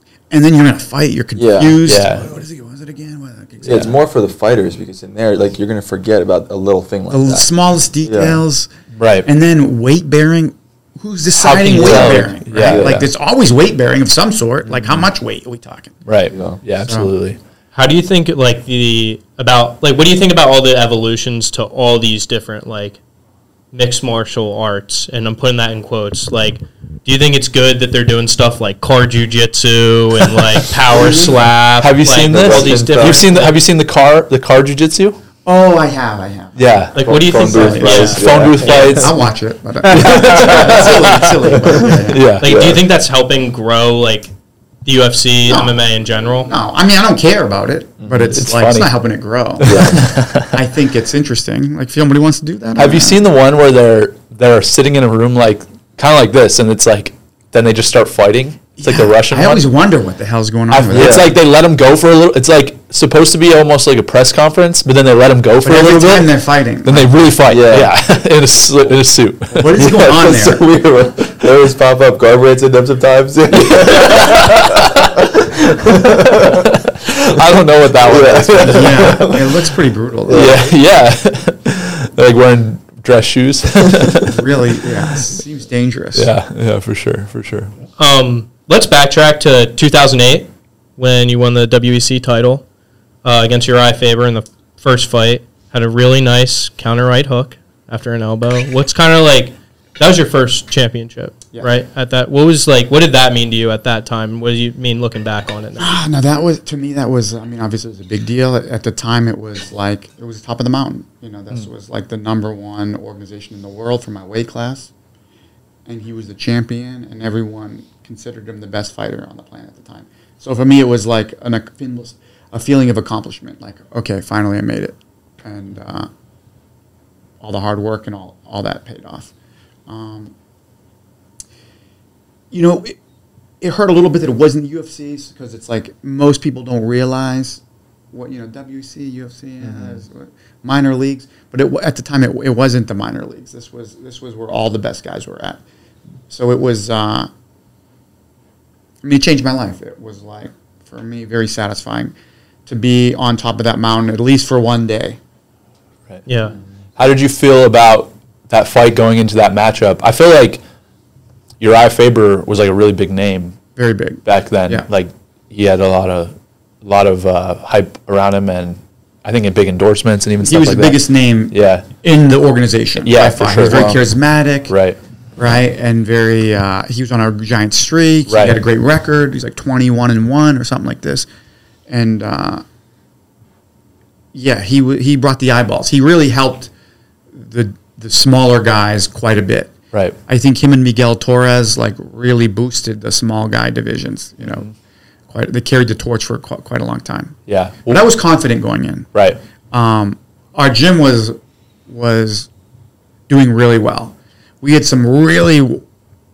And then you're in a fight, you're Yeah. confused. Yeah. What is it? What is it again? What- okay, Yeah, it's more for the fighters because in there, like you're gonna forget about a little thing like The that. smallest details. Right. And then weight bearing. Who's deciding you weight tell? bearing? Right? Yeah. Like Yeah. there's always weight bearing of some sort. Like how much weight are we talking? Right. Yeah. Yeah. Absolutely. How do you think like the about like what do you think about all the evolutions to all these different like mixed martial arts and I'm putting that in quotes like do you think it's good that they're doing stuff like car jujitsu and like power slap? Have you like, seen All this? these You've different. You've seen the, have you seen the car the car jujitsu? Oh, I have, I have. Yeah. like what do you Phone think? that- booth fights, yeah. phone yeah. booth fights. I'll watch it. But, it's silly, it's silly. but, yeah, uh, yeah. yeah. Like do you think that's helping grow like the UFC, No. MMA in general? No, I mean I don't care about it, but it's, Mm-hmm. It's like it's funny. not helping it grow. I think it's interesting. Like if somebody wants to do that. Have you seen the one where they're they're sitting in a room like kind of like this, and it's like then they just start fighting? It's like the Russian I one. always wonder what the hell's going on I- with It's that. like they let them go for a little. It's like supposed to be almost like a press conference, but then they let them go for But a every little time bit. they're fighting, then they really fight. Yeah. yeah, in a su- in a suit. what is going on That's there? so weird. They always pop up guardrails in them sometimes. I don't know what that one is. but- yeah, it looks pretty brutal. Though. Yeah, yeah. like wearing dress shoes. really. Yeah, it seems dangerous. yeah, yeah, for sure, for sure. Um, let's backtrack to 2008 when you won the WEC title uh, against Uriah Faber in the first fight. Had a really nice counter right hook after an elbow. What's kind of like that was your first championship, right? At that, what was like? What did that mean to you at that time? What do you mean looking back on it? Now? Ah, No, that was to me. That was. I mean, obviously, it was a big deal. At, at the time, it was like it was top of the mountain. You know, this was like the number one organization in the world for my weight class, and he was the champion, and everyone considered him the best fighter on the planet at the time. So for me, it was like an, ac- fin- was a feeling of accomplishment. Like, okay, finally, I made it, and uh, all the hard work and all all that paid off. Um, you know. It, it hurt a little bit that it wasn't UFC because it's like most people don't realize what you know WC UFC Mm-hmm. is, what- minor leagues. But it, wa- at the time, it, it wasn't the minor leagues. This was this was where all the best guys were at. So it was. Uh, I mean, it changed my life. It was like for me very satisfying to be on top of that mountain at least for one day. Yeah. How did you feel about that fight going into that matchup? I feel like Uriah Faber was like a really big name Very big. back then. Yeah. Like he had a lot of lot of uh, hype around him, and I think in big endorsements and even He stuff was like the that. biggest name Yeah, in the organization. Yeah, by for far. sure. He was very Wow. charismatic. right. right? And very, uh, he was on a giant streak. Right. He had a great record. He's like 21 and 1 or something like this. And uh, yeah, he, w- he brought the eyeballs. He really helped the, the smaller guys quite a bit. Right. I think him and Miguel Torres like really boosted the small guy divisions, you know. Quite, they carried the torch for quite, quite a long time. Mm-hmm. Yeah. But I was confident going in right. um, our gym was was doing really well. We had some really